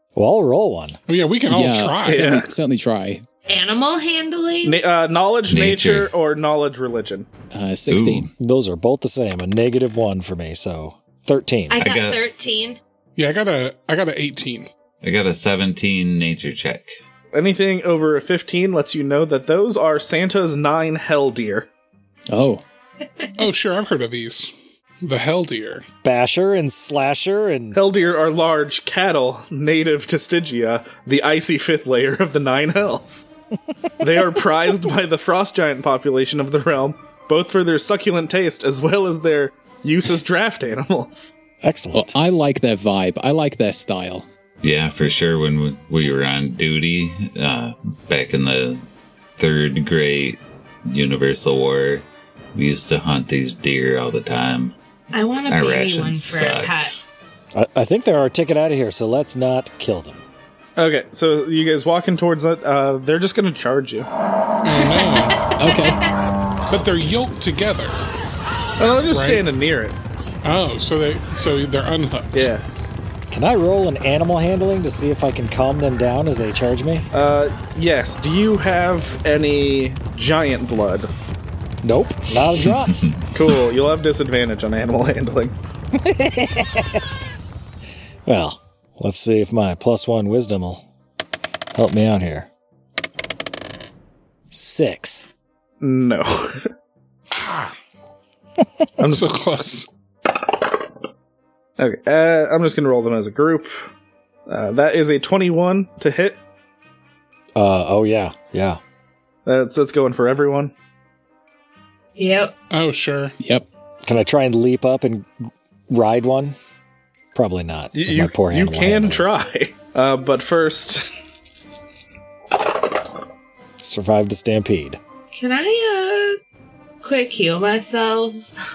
Well, I'll roll one. Oh, yeah, we can all yeah, try. Certainly, Yeah. certainly try. Animal handling? Na- uh, knowledge, nature. Nature. or knowledge, religion. Uh, 16. Those are both the same. A negative one for me. So thirteen. I got, got- 13. Yeah, I got a I got a 18. I got a 17 nature check. Anything over a fifteen lets you know that those are Santa's nine hell deer. Oh. Oh, sure, I've heard of these. The hell deer. Basher and slasher and Hell deer are large cattle native to Stygia, the icy fifth layer of the Nine Hells. they are prized by the frost giant population of the realm, both for their succulent taste as well as their use as draft animals. Well, excellent. I like their vibe. I like their style. Yeah, for sure. When we- we were on duty uh, back in the third great Universal War, we used to hunt these deer all the time. I want to Our be rations one for a sucked. pet. I, I think they're our ticket out of here. So let's not kill them. Okay, so you guys walking towards that, uh, they're just gonna charge you. Oh, Okay. Oh, But they're yoked together. Oh, they're just Right. standing near it. Oh, so they so they're unhooked. Yeah. Can I roll an animal handling to see if I can calm them down as they charge me? Uh, yes, do you have any giant blood? nope, not a drop. Cool, you'll have disadvantage on animal handling. well, let's see if my plus one wisdom will help me out here. Six. No. I'm so close. okay. Uh, I'm just gonna roll them as a group. Uh, that is a 21 to hit. Uh, oh yeah, yeah. That's that's going for everyone. Yep. Oh, sure. Yep. Can I try and leap up and ride one? Probably not. You with you, my poor you animal can handling. try. Uh, but first, survive the stampede. Can I uh quick heal myself?